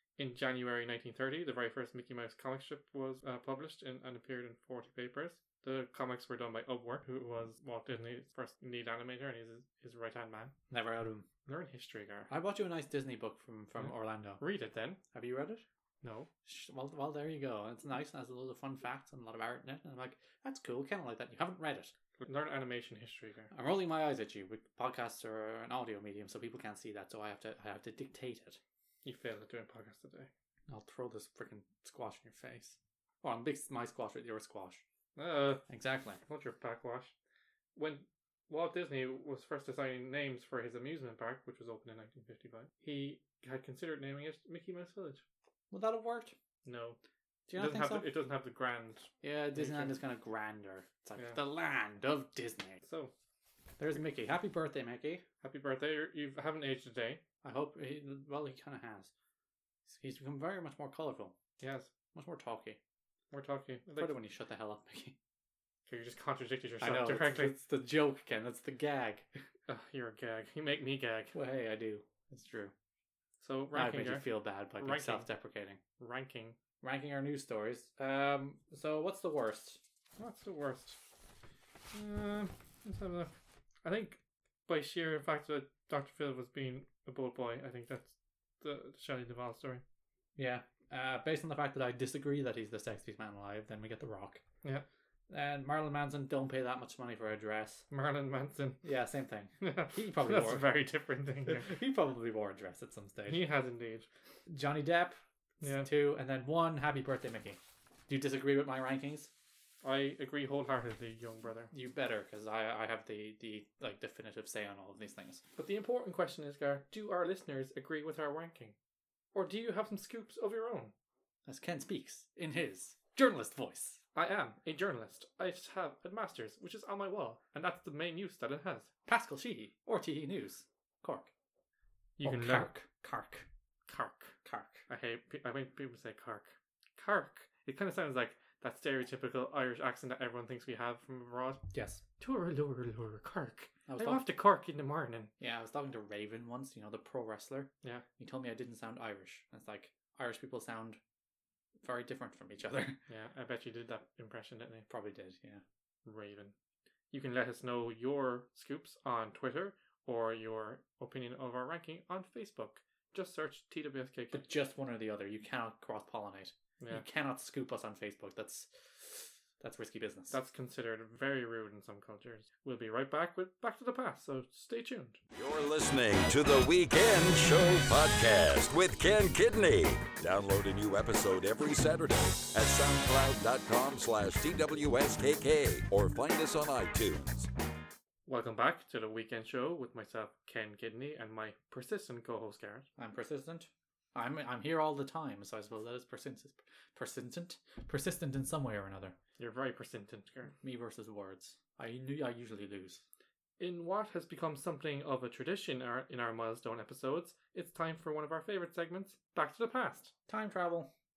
In January 1930, the very first Mickey Mouse comic strip was uh, published and, and appeared in 40 papers. The comics were done by Upwork, who was Walt Disney's first lead animator and he's his, his right hand man. Never heard of him. Learn history, Gar. I bought you a nice Disney book from from Yeah. Orlando. Read it then. Have you read it? No. Sh- Well, well, there you go. It's nice. It has a lot of fun facts and a lot of art in it. And I'm like, that's cool. Kind of like that. You haven't read it. Learn animation history, Gar. I'm rolling my eyes at you. With- Podcasts are an audio medium, so people can't see that. So I have to I have to dictate it. You failed at doing podcasts today. I'll throw this freaking squash in your face. Well, I'll mix my squash with your squash. Uh, Exactly. not your backwash. When Walt Disney was first assigning names for his amusement park, which was opened in 1955, he had considered naming it Mickey Mouse Village. Would that have worked? No, Do it you not doesn't think have so? the, it doesn't have the grand. Yeah, Disneyland sure? is kind of grander. It's like Yeah. the land of Disney. So There's Mickey. Happy birthday, Mickey. happy birthday! You're, you haven't aged a day. I hope. He, well, he kind of has. He's become very much more colorful, Yes, much more talky. we're talking. I'd Like, Better when you shut the hell up, Mickey. Okay, you just contradicted I yourself know. It's, directly. it's the joke again. That's the gag. Ugh, you're a gag. You make me gag. Well, hey, I do. It's true. So I ranking, made you Gar- feel bad by being Ranking. self-deprecating. ranking. Ranking our news stories. Um. So, what's the worst? What's the worst? Um, let's have a look. I think by sheer fact that Dr. Phil was being a bold boy, I think that's the, the Shelley Duvall story. Yeah. Uh, based on the fact that I disagree that he's the sexiest man alive, then we get The Rock. Yeah. And Marilyn Manson don't pay that much money for a dress. Marilyn Manson. Yeah, same thing. He probably That's wore a very different thing. here. he probably wore a dress at some stage. he has indeed. Johnny Depp, Yeah. two, and then one. Happy birthday, Mickey. Do you disagree with my rankings? I agree wholeheartedly, young brother. You better, because I, I have the, the like definitive say on all of these things. But the important question is, Gar, do our listeners agree with our ranking? Or do you have some scoops of your own? As Ken speaks in his journalist voice. I am a journalist. I just have a master's, which is on my wall, and that's the main use that it has. Pascal Sheehy, RTE E News, Cork. You Or can learn. Cark. Cark. Cark. Cark. I hate. pe- I hate people say Cork. Cork. It kind of sounds like that stereotypical Irish accent that everyone thinks we have from abroad. Yes. Tooralooraroor, Cork. I was I'm talking off to Cork in the morning. Yeah, I was talking to Raven once, you know, the pro wrestler. Yeah. He told me I didn't sound Irish. And It's like Irish people sound very different from each other. Yeah, I bet you did that impression, didn't you? Probably did, yeah. Raven. You can let us know your scoops on Twitter or your opinion of our ranking on Facebook. Just search TWSKK. But just one or the other. You cannot cross pollinate. yeah, You cannot scoop us on Facebook. That's that's risky business. that's considered very rude in some cultures. We'll be right back with Back to the Past, so stay tuned. You're listening to the Weekend Show podcast with Ken Kidney. Download a new episode every Saturday at soundcloud.com slash TWSKK or find us on iTunes. Welcome back to the weekend show with myself, Ken Kidney, and my persistent co host, Garrett. I'm persistent. I'm I'm here all the time, so I suppose that is persistent persistent persistent in some way or another. You're very persistent, Garrett. Me versus words. I u- I usually lose. In what has become something of a tradition in our- in our milestone episodes, it's time for one of our favourite segments, Back to the Past. Time travel.